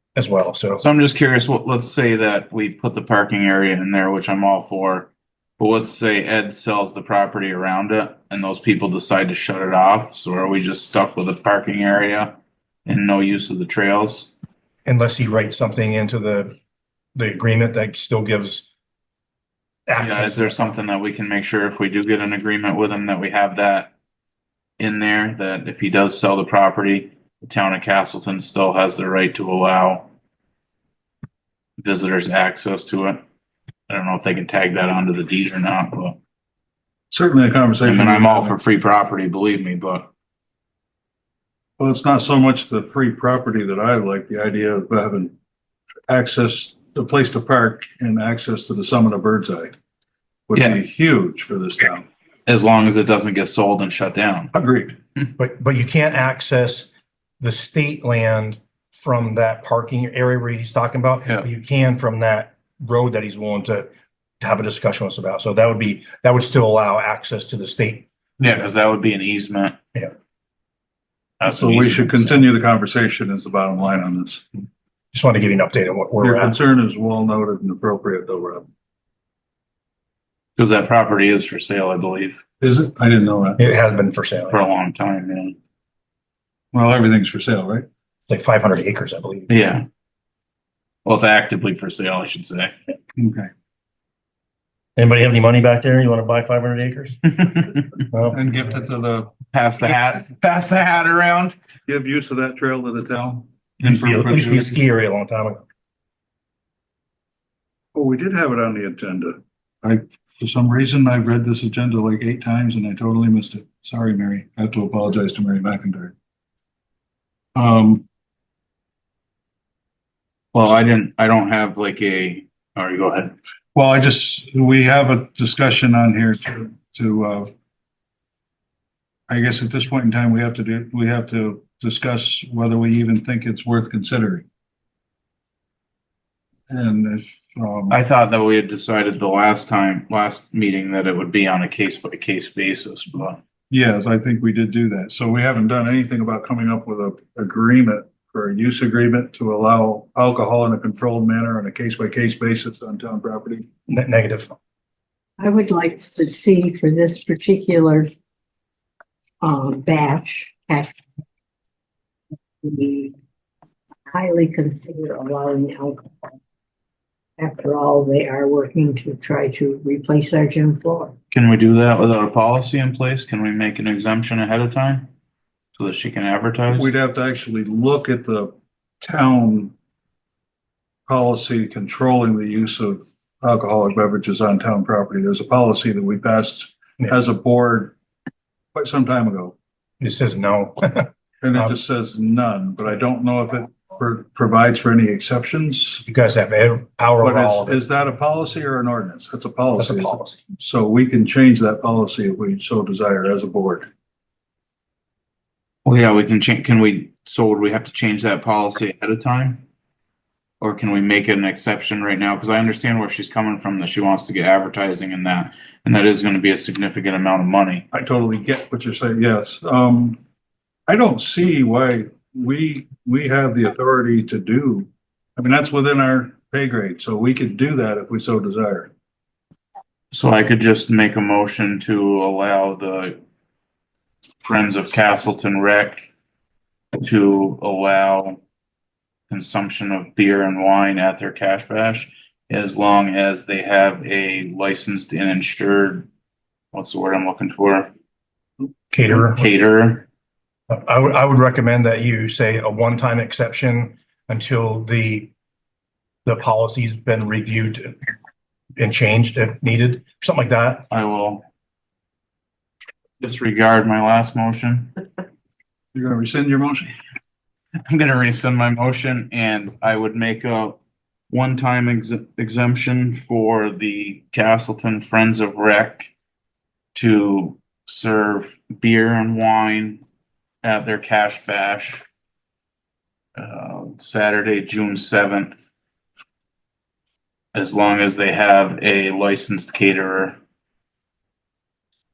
as well. So So I'm just curious, what, let's say that we put the parking area in there, which I'm all for. But let's say Ed sells the property around it and those people decide to shut it off, so are we just stuck with a parking area? And no use of the trails? unless he writes something into the, the agreement that still gives Yeah, is access. there something that we can make sure if we do get an agreement with him that we have that? In there, that if he does sell the property, the town of Castleton still has the right to allow. Visitors access to it. I don't know if they can tag that onto the deed or not, but. Certainly a conversation. And I'm all we're for free property, believe me, but Well, it's not so much the free property that I like, the idea of having access, a place to park and access to the summit of Bird's Eye would Yeah. be huge for this town. as long as it doesn't get sold and shut down. Agreed. But, but you can't access the state land from that parking area where he's talking about. Yeah. but You can from that road that he's willing to to have a discussion with us about. So that would be, that would still allow access to the state. Yeah, because that would be an easement. Yeah. That's So an we easement, should so- continue the conversation is the bottom line on this. Just wanted to give you an update on what where we're Your at. concern is well noted and appropriate though, Rob. Because that property is for sale, I believe, Is it? I didn't know that. It has been for sale, for a long time, yeah. Well, everything's for sale, right? like five hundred acres, I believe. Yeah. Well, it's actively for sale, I should say. Okay. Anybody have any money back there? You want to buy five hundred acres? No? And gift it to the, Pass the hat, pass the hat around. give use of that trail to the town. in Used to be a- used to be a perpetuity. ski area a long time ago. Oh, we did have it on the agenda. I, for some reason, I read this agenda like eight times and I totally missed it. Sorry, Mary. I have to apologize to Mary McIntyre. Um, Well, I didn't, I don't have like a, all right, go ahead. well, I just, we have a discussion on here to, to, uh, I guess at this point in time, we have to do, we have to discuss whether we even think it's worth considering. And if, um, I thought that we had decided the last time, last meeting, that it would be on a case by case basis, but Yes, I think we did do that. So we haven't done anything about coming up with a agreement or a use agreement to allow alcohol in a controlled manner on a case by case basis on town property. Ne- Negative. I would like to see for this particular um, batch, has to be highly consider allowing alcohol. After all, they are working to try to replace our gym floor. can we do that without a policy in place? Can we make an exemption ahead of time? So that she can advertise? We'd have to actually look at the town policy controlling the use of alcoholic beverages on town property. There's a policy that we passed as a board quite some time ago. It says no. And it just says none, but I don't know if it pro- provides for any exceptions. You guys have ev- power over all But of it. is, is that a policy or an ordinance? That's a That's policy. a isn't it? policy. So we can change that policy if we so desire as a board. Well, yeah, we can change, can we, so would we have to change that policy ahead of time? Or can we make an exception right now? Because I understand where she's coming from, that she wants to get advertising and that, and that is gonna be a significant amount of money. I totally get what you're saying, yes. Um, I don't see why we, we have the authority to do. I mean, that's within our pay grade, so we could do that if we so desire. So I could just make a motion to allow the Friends of Castleton Rec to allow consumption of beer and wine at their cash bash as long as they have a licensed and insured, what's the word I'm looking for? Caterer. Caterer. I would, I would recommend that you say a one-time exception until the, the policy's been reviewed and changed if needed, something like that. I will disregard my last motion. You're gonna rescind your motion? I'm gonna rescind my motion and I would make a one-time ex- exemption for the Castleton Friends of Rec to serve beer and wine at their cash bash uh, Saturday, June seventh. As long as they have a licensed caterer.